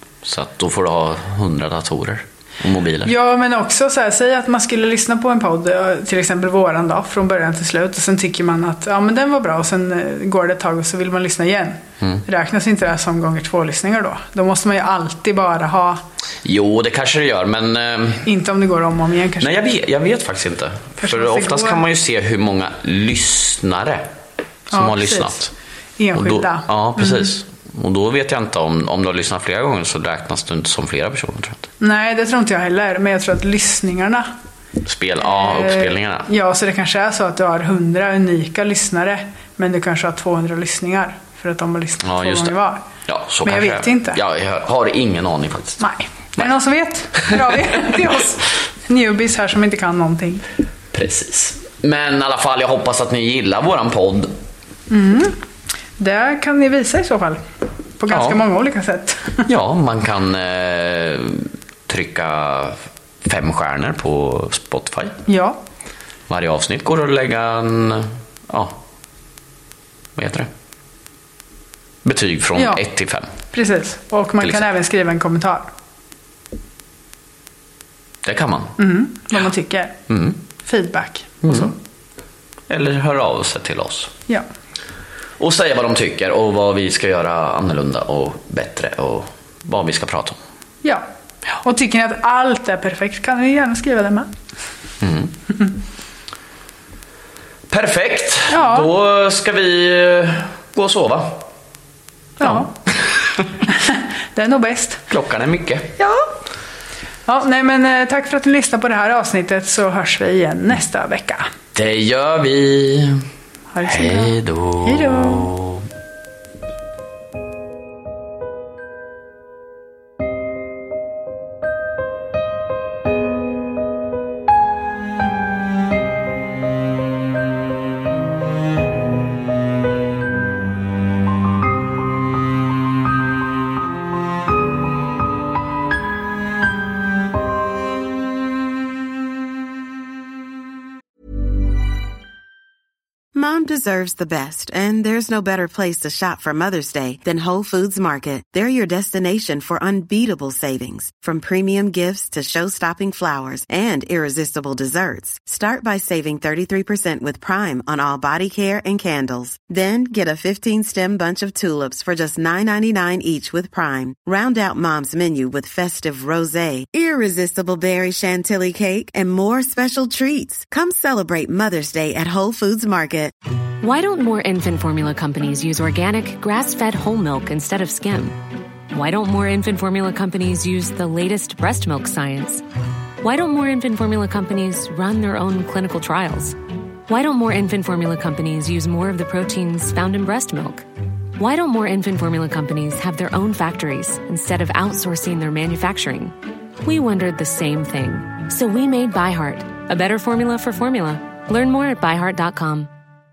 Så att då får du ha hundra datorer och mobiler. Ja, men också så här, säg att man skulle lyssna på en podd, eh, till exempel våran dag, från början till slut. Och sen tycker man att ja, men den var bra och sen eh, går det ett tag och så vill man lyssna igen. Mm. Räknas inte det här som gånger två-lyssningar då? Då måste man ju alltid bara ha, Jo, det kanske det gör, men... ehm, inte om det går om och om igen kanske. Nej, jag vet, jag vet faktiskt inte. Kanske För måste oftast gå- kan man ju se hur många lyssnare som Ja, har precis. lyssnat. Och då, Enskilda. ja, precis. Och då vet jag inte om, om du har lyssnat flera gånger så räknas du inte som flera personer. Tror jag. inte. Nej, det tror inte jag heller. Men jag tror att lyssningarna... Spel, ja, eh, uppspelningarna. Ja, så det kanske är så att du har 100 unika lyssnare, men du kanske har 200 lyssningar. För att de har lyssnat Ja, två just gånger det. var. Ja, så Men jag kanske vet inte. Ja, jag har ingen aning faktiskt. Nej. Är det någon som vet? Hör av er till oss. Newbies här som inte kan någonting. Precis. Men i alla fall, jag hoppas att ni gillar våran podd. Det kan ni visa i så fall. På ganska Ja. många olika sätt. Ja, man kan eh, trycka fem stjärnor på Spotify. ja. Varje avsnitt går att lägga en... Ja, vad heter det? Betyg från Ja. 1 till 5. Precis. Och man Till kan exempel. även skriva en kommentar. Det kan man. Vad man tycker. Mm. Feedback. Eller höra av sig till oss. Ja. Och säga vad de tycker och vad vi ska göra annorlunda och bättre och vad vi ska prata om. ja. Och tycker ni att allt är perfekt kan ni gärna skriva det med. Perfekt! Ja. Då ska vi eh, gå och sova. Ja. det är nog bäst. Klockan är mycket. Ja. ja nej men eh, tack för att ni lyssnade på det här avsnittet så hörs vi igen nästa vecka. Det gör vi. Ha det så bra. Hej då. Hej då. Mom deserves the best, and there's no better place to shop for Mother's Day than Whole Foods Market. They're your destination for unbeatable savings, from premium gifts to show-stopping flowers and irresistible desserts. Start by saving 33% with Prime on all body care and candles. Then get a 15-stem bunch of tulips for just $9.99 each with Prime. Round out Mom's menu with festive rosé, irresistible berry chantilly cake, and more special treats. Come celebrate Mother's Day at Whole Foods Market. Why don't more infant formula companies use organic, grass fed whole milk instead of skim? Why don't more infant formula companies use the latest breast milk science? Why don't more infant formula companies run their own clinical trials? Why don't more infant formula companies use more of the proteins found in breast milk? Why don't more infant formula companies have their own factories instead of outsourcing their manufacturing? We wondered the same thing. So we made ByHeart, a better formula for formula. Learn more at byheart.com.